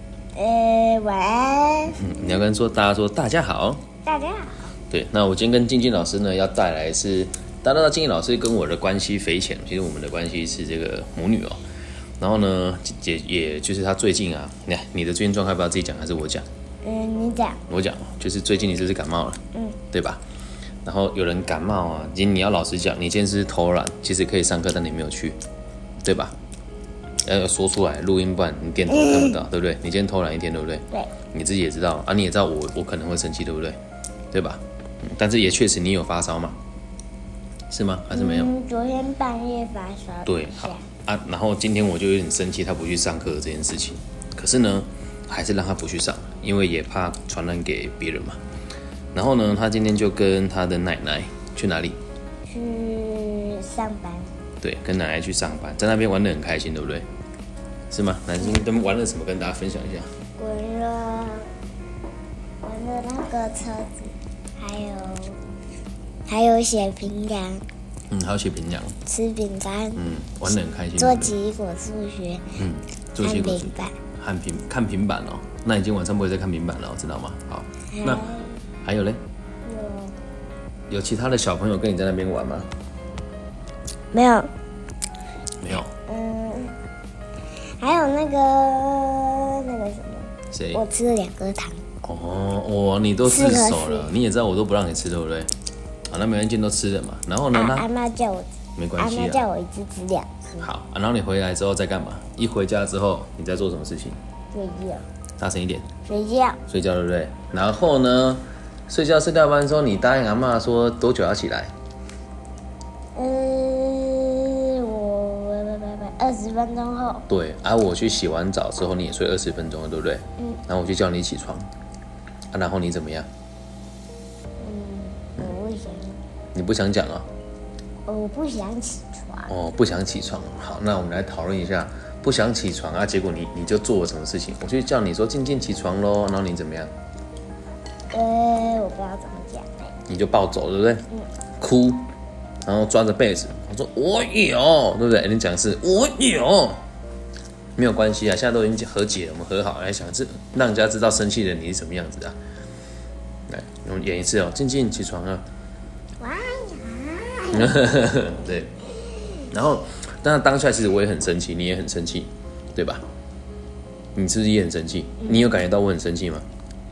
呃，晚安，嗯你要跟说大家说大家好。大家好。对，那我今天跟静静老师呢，要带来是，大家知道静静老师跟我的关系匪浅，其实我们的关系是这个母女哦。然后呢，也也就是她最近啊，你看你的最近状况，要不要自己讲还是我讲？嗯，你讲，我讲，就是最近你是不是感冒了？嗯，对吧？然后有人感冒啊，今天你要老实讲，你今天是偷懒，其实可以上课，但你没有去，对吧？要说出来，录音不然你点头看不到，对不对？你今天偷懒一天，对不对？对，嗯你自己也知道啊，你也知道我我可能会生气，对不对？对吧？嗯但是也确实你有发烧嘛，是吗？还是没有？嗯，昨天半夜发烧，对，好啊。然后今天我就有点生气，他不去上课这件事情。可是呢，还是让他不去上，因为也怕传染给别人嘛。然后呢，他今天就跟他的奶奶去哪里？去上班，对，跟奶奶去上班，在那边玩得很开心，对不对？是吗？男生他们玩了什么？跟大家分享一下。玩了玩了那个车子，还有还有写平凉，嗯，还有写平凉，吃饼干，嗯，玩得很开心。做对不对几果数学，嗯，做看结果平是板，看平看平板哦。那你今天晚上不会再看平板了，哦知道吗？好，那还有嘞，有有其他的小朋友跟你在那边玩吗？没有？没有，嗯，还有那个那个什么，谁？我吃了两颗糖，哦，我你都自首了，你也知道我都不让你吃，对不对？好，那没关系，都吃了嘛。然后呢，啊，阿那妈叫我，没关阿系妈啊。叫我一次吃两颗，好、啊，然后你回来之后再干嘛？一回家之后你在做什么事情？睡觉大声一点，睡觉。睡觉，对不对？然后呢，睡觉睡到一半的时候，你答应阿妈说多久要起来？嗯，我拜拜拜，二十分钟后，对，啊，我去洗完澡之后你也睡二十分钟了，对不对？嗯。然后我就叫你起床，啊，然后你怎么样？我不想，你不想讲啊？我不想起床，哦，不想起床。好，那我们来讨论一下，不想起床啊，结果你你就做了什么事情？我就叫你说静静起床喽，然后你怎么样？呃，我不知道怎么讲哎，你就暴走，对不对？哭，然后抓着被子，我说我有，对不对？诶你讲的是我有，没有关系啊，现在都已经和解了，我们和好，来想这让人家知道生气的你是什么样子啊。来，我们演一次哦，静静起床啊。哇呀，对，然后，但当下其实我也很生气，你也很生气，对吧？你是不是也很生气？你有感觉到我很生气吗？